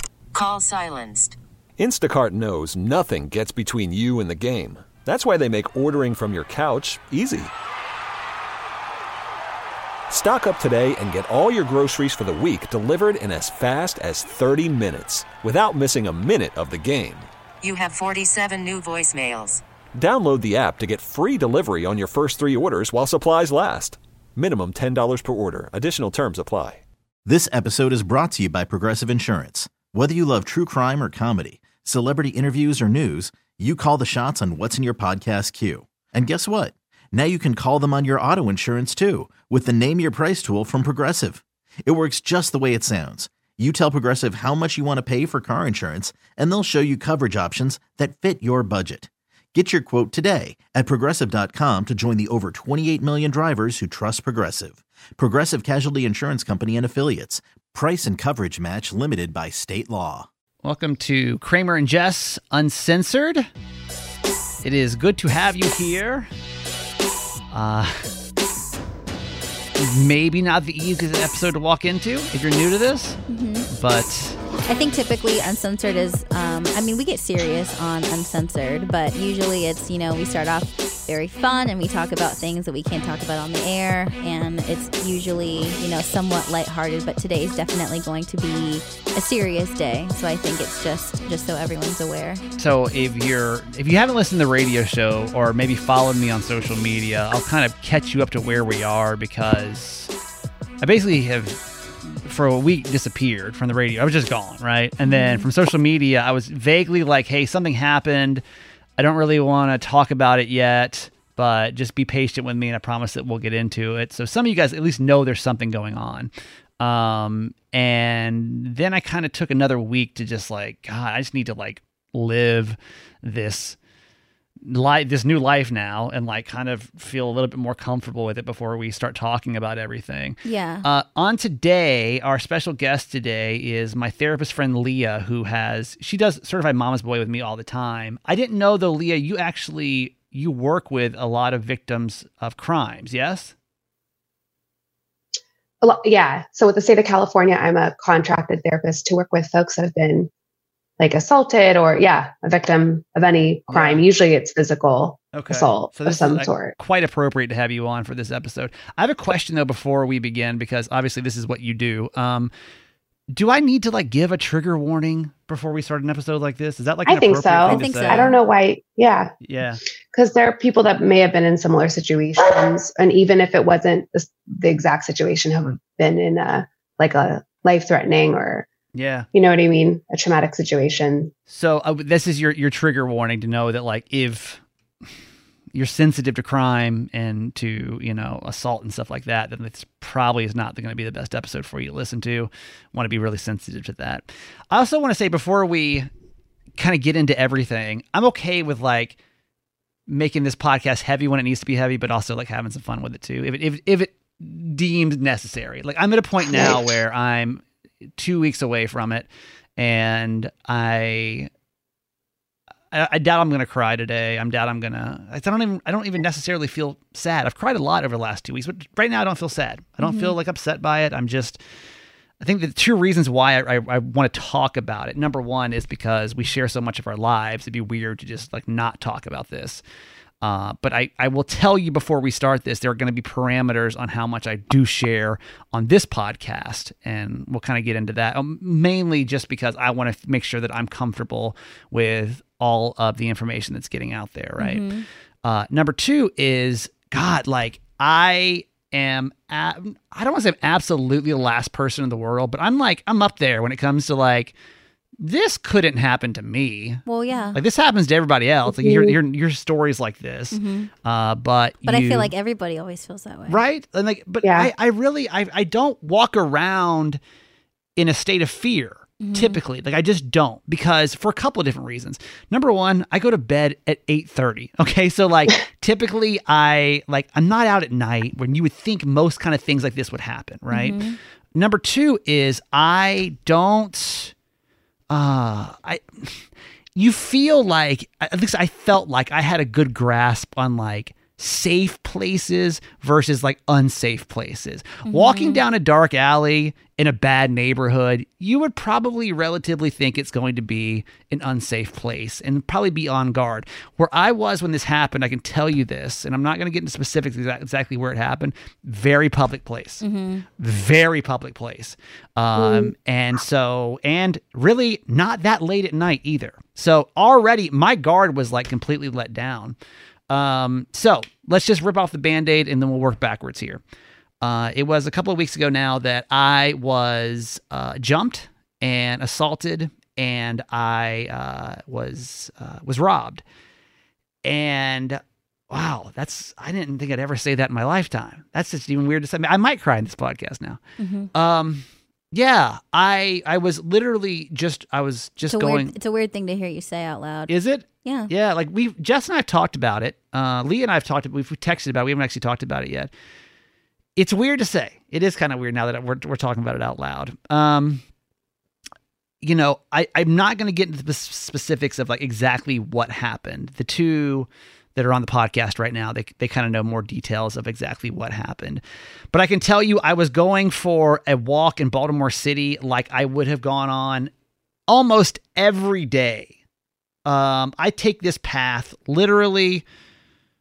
Call silenced. Instacart knows nothing gets between you and the game. That's why they make ordering from your couch easy. Stock up today and get all your groceries for the week delivered in as fast as 30 minutes without missing a minute of the game. You have 47 new voicemails. Download the app to get free delivery on your first three orders while supplies last. Minimum $10 per order. Additional terms apply. This episode is brought to you by Progressive Insurance. Whether you love true crime or comedy, celebrity interviews or news, you call the shots on what's in your podcast queue. And guess what? Now you can call them on your auto insurance too with the Name Your Price tool from Progressive. It works just the way it sounds. You tell Progressive how much you want to pay for car insurance, and they'll show you coverage options that fit your budget. Get your quote today at progressive.com to join the over 28 million drivers who trust Progressive. Progressive Casualty Insurance Company and Affiliates. Price and coverage match limited by state law. Welcome to Kramer and Jess Uncensored. It is good to have you here. Uh, maybe not the easiest episode to walk into if you're new to this, but I think typically uncensored is, um, I mean, we get serious on uncensored, but usually it's, you know, we start off very fun and we talk about things that we can't talk about on the air. And it's usually, you know, somewhat lighthearted, but today is definitely going to be a serious day. So I think it's just, just so everyone's aware. So if you're if you haven't listened to the radio show or maybe followed me on social media, I'll kind of catch you up to where we are because I basically have for a week disappeared from the radio. I was just gone, right? And then from social media, I was vaguely like, "Hey, something happened. I don't really want to talk about it yet." But just be patient with me, and I promise that we'll get into it. So some of you guys at least know there's something going on. Um, and then I kind of took another week to just like, God, I just need to like live this life, this new life now, and like kind of feel a little bit more comfortable with it before we start talking about everything. Yeah. Uh, on today, our special guest today is my therapist friend Leah, who has she does certified mama's boy with me all the time. I didn't know though, Leah, you actually you work with a lot of victims of crimes. Yes. A lot, yeah. So with the state of California, I'm a contracted therapist to work with folks that have been like assaulted or yeah, a victim of any crime. Usually it's physical assault of some is, uh, sort. Quite appropriate to have you on for this episode. I have a question though before we begin because obviously this is what you do. Um, do I need to like give a trigger warning before we start an episode like this? Is that like I think so. thing I think so. say? I don't know why. Yeah, Yeah. because there are people that may have been in similar situations, and even if it wasn't the, the exact situation, have been in a like a life threatening or Yeah. you know what I mean, a traumatic situation. So uh, this is your your trigger warning to know that like if you're sensitive to crime and to you know assault and stuff like that, then this probably is not going to be the best episode for you to listen to. Want to be really sensitive to that. I also want to say before we kind of get into everything, I'm okay with like making this podcast heavy when it needs to be heavy, but also like having some fun with it too. If it if if it deemed necessary, like I'm at a point now where I'm two weeks away from it, and I I, I doubt I'm going to cry today. I'm doubt I'm going to. I don't even. I don't even necessarily feel sad. I've cried a lot over the last two weeks, but right now I don't feel sad. I don't feel mm-hmm. like upset by it. I'm just. I think the two reasons why I, I, I want to talk about it. Number one is because we share so much of our lives. It'd be weird to just like not talk about this. Uh, but I, I will tell you before we start this, there are going to be parameters on how much I do share on this podcast. And we'll kind of get into that um, mainly just because I want to make sure that I'm comfortable with all of the information that's getting out there. Right. Uh, number two is God, like I am, I don't want to say I'm absolutely the last person in the world, but I'm like, I'm up there when it comes to like, this couldn't happen to me. Well, yeah. Like this happens to everybody else. Like you hear, hear, hear stories like this, uh, but but I feel like everybody always feels that way. right, and like, but Yeah. I, I really, I, I don't walk around in a state of fear. Mm-hmm. Typically, like I just don't because for a couple of different reasons. Number one, I go to bed at eight thirty. Okay, so like typically I like I'm not out at night when you would think most kind of things like this would happen, right? Mm-hmm. Number two is I don't uh I you feel like at least I felt like I had a good grasp on like safe places versus like unsafe places. Walking down a dark alley in a bad neighborhood, you would probably relatively think it's going to be an unsafe place and probably be on guard. Where I was when this happened, I can tell you this, and I'm not going to get into specifics exa- exactly where it happened. Very public place, very public place, um, and so and really not that late at night either. So already my guard was like completely let down. Um, so let's just rip off the band aid and then we'll work backwards here. Uh, it was a couple of weeks ago now that I was uh, jumped and assaulted, and I uh, was uh, was robbed. And wow, that's I didn't think I'd ever say that in my lifetime. That's just even weird to say. I might cry in this podcast now. Um, yeah, I I was literally just I was just It's going. weird, it's a weird thing to hear you say out loud. Is it? yeah. Yeah, like we Jess and I have talked about it. Uh, Lee and I have talked. We've texted about. it. We haven't actually talked about it yet. It's weird to say. It is kind of weird now that we're we're talking about it out loud. Um, you know, I I'm not going to get into the specifics of like exactly what happened. The two that are on the podcast right now, they they kind of know more details of exactly what happened. But I can tell you, I was going for a walk in Baltimore City like I would have gone on almost every day um, I take this path literally